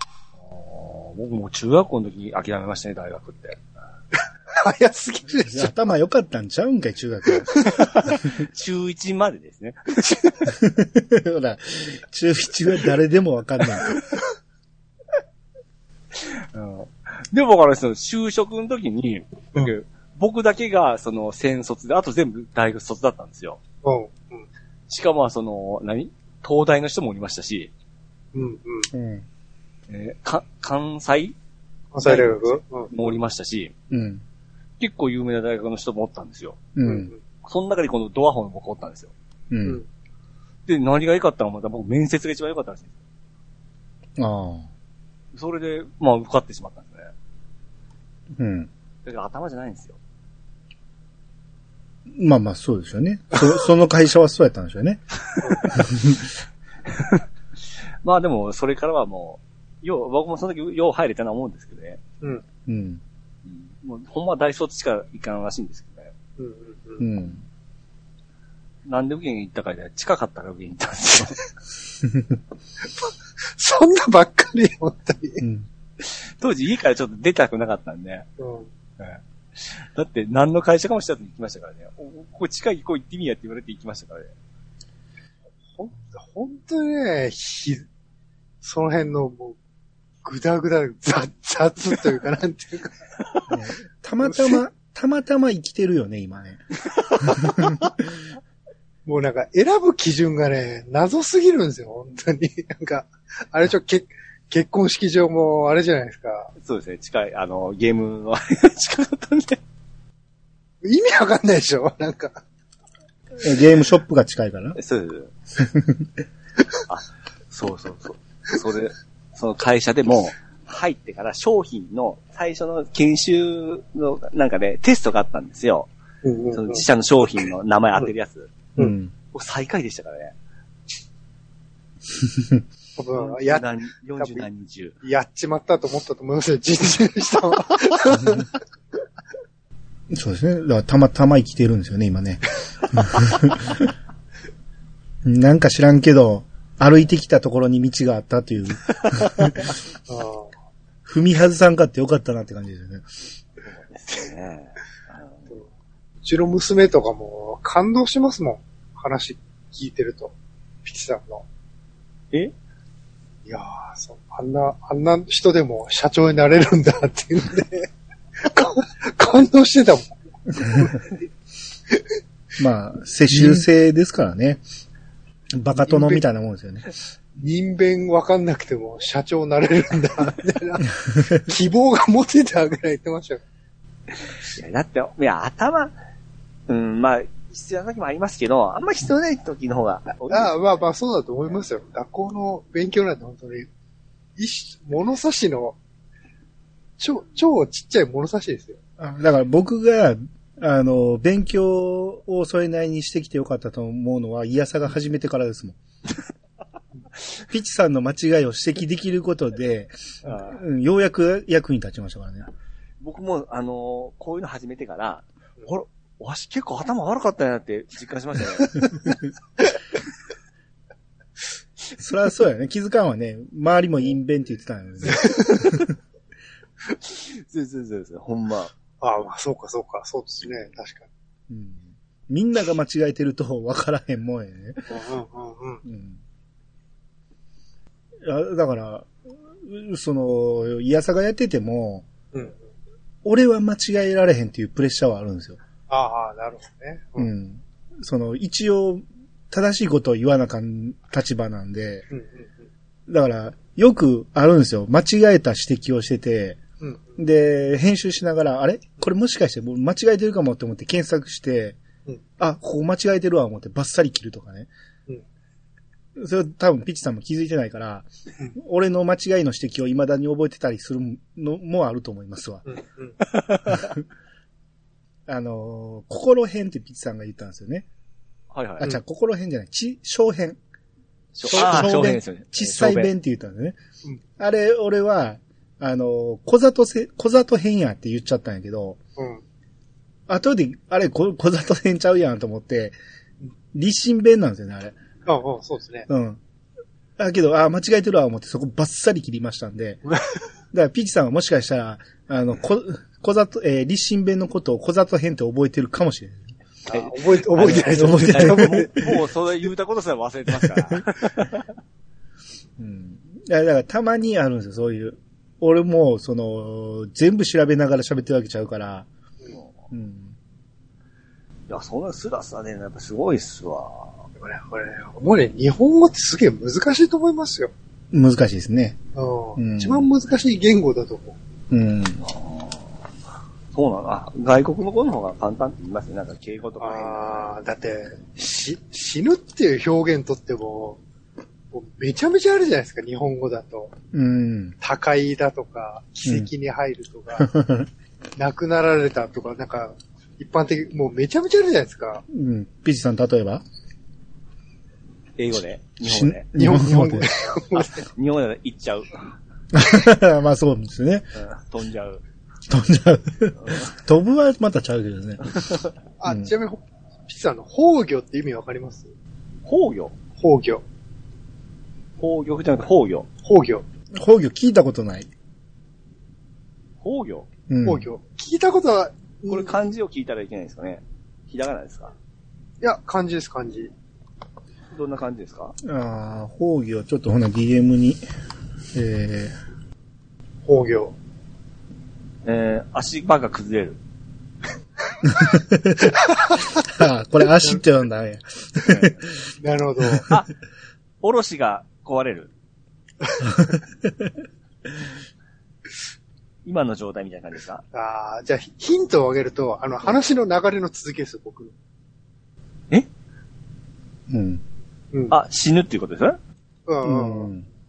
僕もう中学校の時に諦めましたね、大学って。 早すぎるでしょ。頭良かったんちゃうんかい、中学は。 中1までですね。ほら、中1は誰でもわかんない。うん。でもだから、その、就職の時に、うん僕だけが、その、専卒で、あと全部大学卒だったんですよ。うん。うんしかも、その、何東大の人もおりましたし、うんうん。うん。えーか、関西関西大学うんもおりましたし、うん。結構有名な大学の人もおったんですよ。う。うんん。その中でこのドアホン僕おったんですよ。うん。で、何が良かったのはまた僕面接が一番良かったんですよ。ああ。それで、まあ受かってしまったんですね。うん。だから頭じゃないんですよ。まあまあ、そうですよね。そその会社はそうやったんでしょうね。まあでも、それからはもう、よう、僕もその時、よう入れたな思うんですけどね。うん。うん、もうほんまは大卒しか行かんらしいんですけどね。うんうんううん。ん。なんで受けに行ったかで、近かったから受けに行ったんですよ。 そんなばっかり、本当に。うん。当時家からちょっと出たくなかったんで。うんだって何の会社かも知らずに行きましたからね。おここ近い、こう行ってみやって言われて行きましたからね。本当にね、ひ、その辺のもう、ぐだぐだ、雑、雑というか、なんていうか。たまたま、たまたま生きてるよね、今ね。もうなんか選ぶ基準がね、謎すぎるんですよ、本当に。 なんか、あれでしょ、け結婚式場もあれじゃないですか。そうですね、近い、あの、ゲームのあれが 近かったんで。意味わかんないでしょ なんか。えゲームショップが近いから。そう です。あ、そうそうそう。それ、その会社でも、入ってから商品の最初の研修のなんかね、テストがあったんですよ。うんうんそうんの自社の商品の名前当てるやつ。うんん。僕最下位でしたからね。多分や40、何40何人中。やっちまったと思ったと思いますよ、人事の人 は。そうですね。だからたまたま生きてるんですよね、今ね。 なんか知らんけど、歩いてきたところに道があったという、踏み外さんかってよかったなって感じですよね。ねあのうちの娘とかも感動しますもん。話聞いてると。ピチさんの。えいやーそう、あんな、あんな人でも社長になれるんだっていうので、 か感動してたもん。まあ、世襲制ですからね。バカ殿みたいなもんですよね。人弁わかんなくても社長なれるんだ、みたいな。希望が持てたぐらい言ってましたよ。いや、だって、いや、頭、うん、まあ、必要な時もありますけど、あんま必要ない時の方が多いですああまあまあ、そうだと思いますよ。学校の勉強なんて本当に、一種物差しの、超、超ちっちゃい物差しですよ。あだから僕が、あの、勉強をそれなりにしてきてよかったと思うのは、イヤサが始めてからです もん。ピチさんの間違いを指摘できることで、うんうんようやく役に立ちましたからね。僕も、あのーこういうの始めてから、あら、わし結構頭悪かったんやなって実感しましたね。そりゃそうやね。気づかんはね、周りもインベンって言ってたんで、ね。そうそうそうそう、ほんま。ああ、まあ、そうか、そうか、そうですね。確かに。うんみんなが間違えてると分からへんもんやね。うんうんうんうん。うんあだから、うその、イヤサがやってても、うん俺は間違えられへんっていうプレッシャーはあるんですよ。ああ、なるほどね。ううんん。その、一応、正しいことを言わなあかん立場なんで、うんだから、よくあるんですよ。間違えた指摘をしてて、うんうんで、編集しながら、あれこれもしかして、間違えてるかもって思って検索して、うんあ、ここ間違えてるわ思ってバッサリ切るとかね。それは多分ピッチさんも気づいてないから、うん俺の間違いの指摘を未だに覚えてたりするのもあると思いますわ。うんうん。あのー心編ってピッチさんが言ったんですよね。はいはあ、い。じゃあ心編じゃない、ち、小編。小小あ小小便便ですよね。小さい小弁便って言ったんだねうん。あれ、俺は、あの、小里せ、小里変やって言っちゃったんやけど、うん。後で、あれ、こ小里変ちゃうやんと思って、立身弁なんですよね、あれ。ああ、そうですね。うん。だけど、あ間違えてるわ、思ってそこバッサリ切りましたん で。だから、ピーチさんはもしかしたら、あの、こ、小里、えー立身弁のことを小里変って覚えてるかもしれない。あ覚えて、覚えてないと思う覚えてない。もう、もうそれ言うたことすら忘れてますから。うん。いやだからたまにあるんですよ、そういう。俺も、その、全部調べながら喋ってるわけちゃうから。うん。いや、そんなスラスラね、やっぱすごいっすわ。でもね、これ、もうね、日本語ってすげえ難しいと思いますよ。難しいですね。ううんん。一番難しい言語だと思う。うん。そうなのあ外国の子の方が簡単って言いますね。なんか敬語とかね。ああ、だって、し、死ぬっていう表現とっても、もうめちゃめちゃあるじゃないですか、日本語だと。うん。 他界だとか、奇跡に入るとか、亡くなられたとか、なんか、一般的、もうめちゃめちゃあるじゃないですか。うん。ピチさん、例えば英語で日本語でし日本日本語語でで。。日本語で行っちゃう。うん まあそうですね。飛んじゃう。飛んじゃう。飛ぶはまたちゃうけどね。あ、うんちなみに、ピッツさんの崩御って意味わかります崩御崩御。崩御じゃなくて崩御。崩御。宝魚聞いたことない。崩御うん。崩御。聞いたことは、これ漢字を聞いたらいけないんですかね。ひらがなですかいや、漢字です、漢字。どんな感じですかああ、宝魚、ちょっとほな DM に。え崩御。えー、足場が崩れる。ー、あーこれ足って呼んだね。なるほど。あ、おろしが壊れ る。今の状態みたいな感じですかああ、じゃあヒヒントをあげると、あの、話の流れの続きですよ、僕の。うん。うん。あ、死ぬっていうことですうんううん。ん。